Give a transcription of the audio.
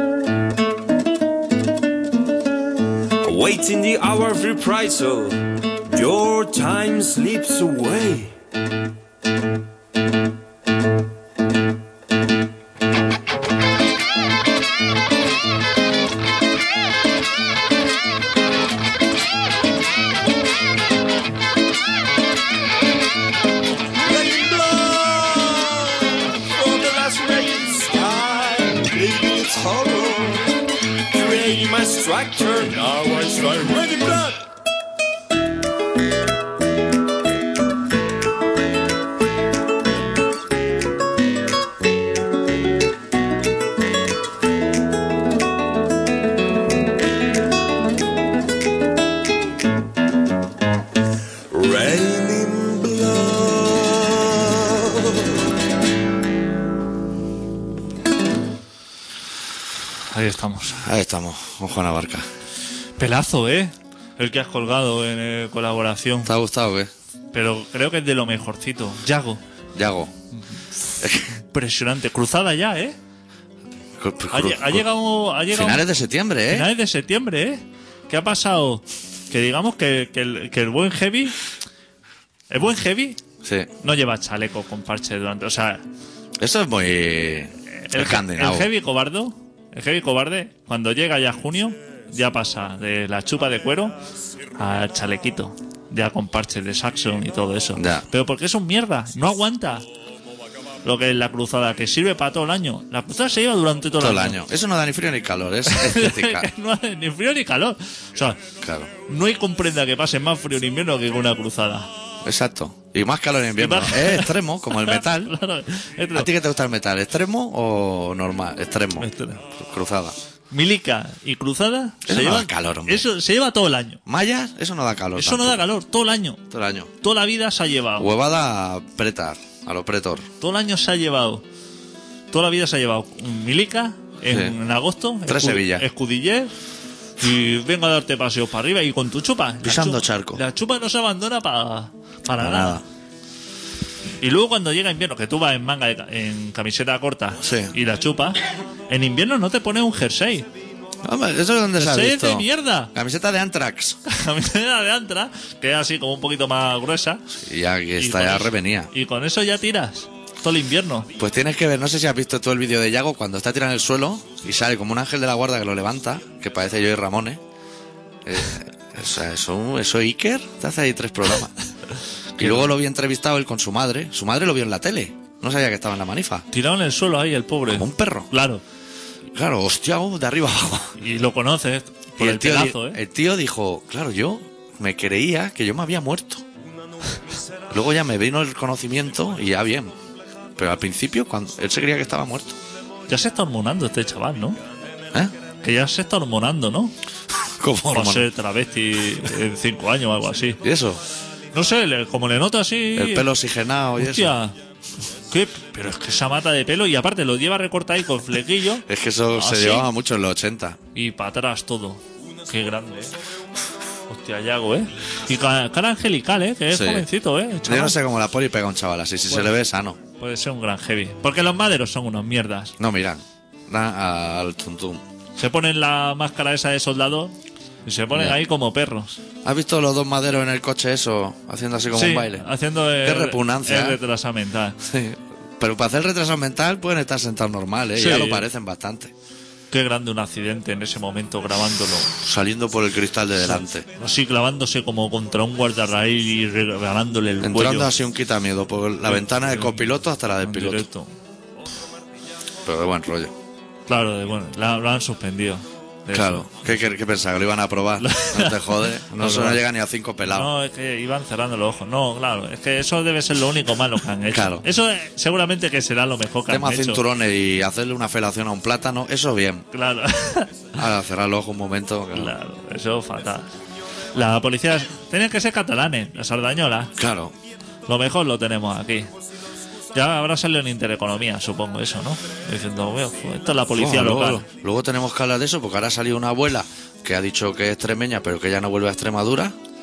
Waiting the hour of reprisal, your time slips away. Letting blood from the last raging sky, leaving its hollow, creating my structure. Now I try letting blood. Raining blood. Ahí estamos. Ahí estamos, con Juana Barca. Pelazo, ¿eh? El que has colgado en eh, colaboración. ¿Te ha gustado o qué? Pero creo que es de lo mejorcito. Yago. Yago. Impresionante. Cruzada ya, ¿eh? Cru- cru- Ha, lle- ha llegado... Ha llegado Finales de septiembre, ¿eh? finales de septiembre, ¿eh? ¿Qué ha pasado? Que digamos que, que el, que el buen heavy... El buen heavy Sí. no lleva chaleco con parche durante... O sea, Eso es muy el, escandinavo. el heavy cobardo, el heavy cobarde, cuando llega ya junio, ya pasa de la chupa de cuero a chalequito, ya con parches de Saxon y todo eso. Ya. Pero porque es un mierda, no aguanta lo que es la cruzada, que sirve para todo el año. La cruzada se lleva durante todo, Todo el año. Eso no da ni frío ni calor, es estética. no hace ni frío ni calor. O sea, claro. no hay comprenda que pase más frío en invierno que con una cruzada. Exacto. Y más calor en invierno. Y más- Es extremo, como el metal. Claro, es lo- ¿A ti qué te gusta el metal? ¿Extremo o normal? Extremo. Extremo. Cruzada. Milica y cruzada Eso no da calor, hombre. eso se lleva todo el año. ¿Mallas? Eso no da calor. Eso no da tampoco. calor, todo el año. Todo el año. Toda la vida se ha llevado. Huevada preta, a lo pretor. Todo el año se ha llevado. Toda la vida se ha llevado. Milica, en, Sí. en agosto. Tres Sevilla. Escudiller. Y vengo a darte paseo para arriba y con tu chupa. La Pisando chupa- charco. La chupa no se abandona pa- para Para nada. nada. Y luego cuando llega invierno, que tú vas en manga, de ca- en camiseta corta Sí. y la chupa, en invierno no te pones un jersey. Hombre, ¿eso es donde se ha Jersey visto? de mierda. Camiseta de Anthrax. Camiseta de antra, que es así como un poquito más gruesa. Y aquí Y está, con ya eso- revenía. Y con eso ya tiras todo el invierno. Pues tienes que ver, no sé si has visto tú el vídeo de Yago cuando está tirando el suelo y sale como un ángel de la guarda que lo levanta, que parece yo y Ramones. Eh, o sea, eso, eso Iker te hace ahí tres programas. y luego lo vi entrevistado él con su madre. Su madre lo vio en la tele. No sabía que estaba en la manifa. Tirado en el suelo ahí, el pobre. Como un perro. Claro. Claro, hostia, oh, de arriba abajo. Y lo conoces por Y el, tío, di- pelazo, ¿eh? el tío dijo, claro, yo me creía que yo me había muerto. Luego ya me vino el conocimiento y ya bien. Pero al principio, cuando él se creía que estaba muerto. Ya se está hormonando este chaval, ¿no? ¿Eh? Que ya se está hormonando, ¿no? Como Por hormona. ser travesti en cinco años o algo así. Y eso, No sé, le- como le nota así... el pelo oxigenado y eso. Hostia. ¿Qué? Pero es que esa mata de pelo y aparte lo lleva recortado ahí con flequillo Es que eso Ah, se ¿sí? llevaba mucho en los 80. y para atrás todo. Qué grande, ¿eh? Hostia, Yago, ¿eh? Y ca- cara angelical, ¿eh? Que es Sí. jovencito, ¿eh? Yo Chaval. no sé cómo la poli pega a un chaval así, si se le ve sano. Puede ser un gran heavy. Porque los maderos son unos mierdas. No, miran. Na- al tuntum. Se ponen la máscara esa de soldado y se ponen Ya. ahí como perros. ¿Has visto los dos maderos en el coche eso, haciendo así como Sí, un baile? Haciendo el, Qué repugnancia, el Ah, ¿eh? retrasamental. Sí. Pero para hacer retraso mental pueden estar sentados normal, ¿eh? Sí. Ya lo parecen bastante. Qué grande un accidente en ese momento grabándolo. Saliendo por el cristal de delante. Así clavándose como contra un guardarraíl y regalándole el Entrando cuello. así un quitamiedo por la Sí. ventana del copiloto hasta la del En piloto. directo. Pero de buen rollo. Claro, de- bueno, la, lo han suspendido. de Claro. eso. ¿Qué, qué, qué pensaba? ¿Que lo iban a probar? No te jode. No, No, eso no claro. llega ni a cinco pelados. No, es que iban cerrando los ojos. No, claro, es que eso debe ser lo único malo que han hecho. Claro. Eso eh, seguramente que será lo mejor que Tema han hecho. cinturones y hacerle una felación a un plátano, eso bien. Claro. Ahora cerrar los ojos un momento. que no. Claro, eso fatal. La policía tenían que ser catalanes, las sardañolas. Claro. Lo mejor lo tenemos aquí. Ya habrá salido en Intereconomía, supongo eso, ¿no? Diciendo, "Veo, pues, esto es la policía Bueno, local. luego, luego tenemos que hablar de eso porque ahora ha salido una abuela que ha dicho que es extremeña pero que ya no vuelve a Extremadura.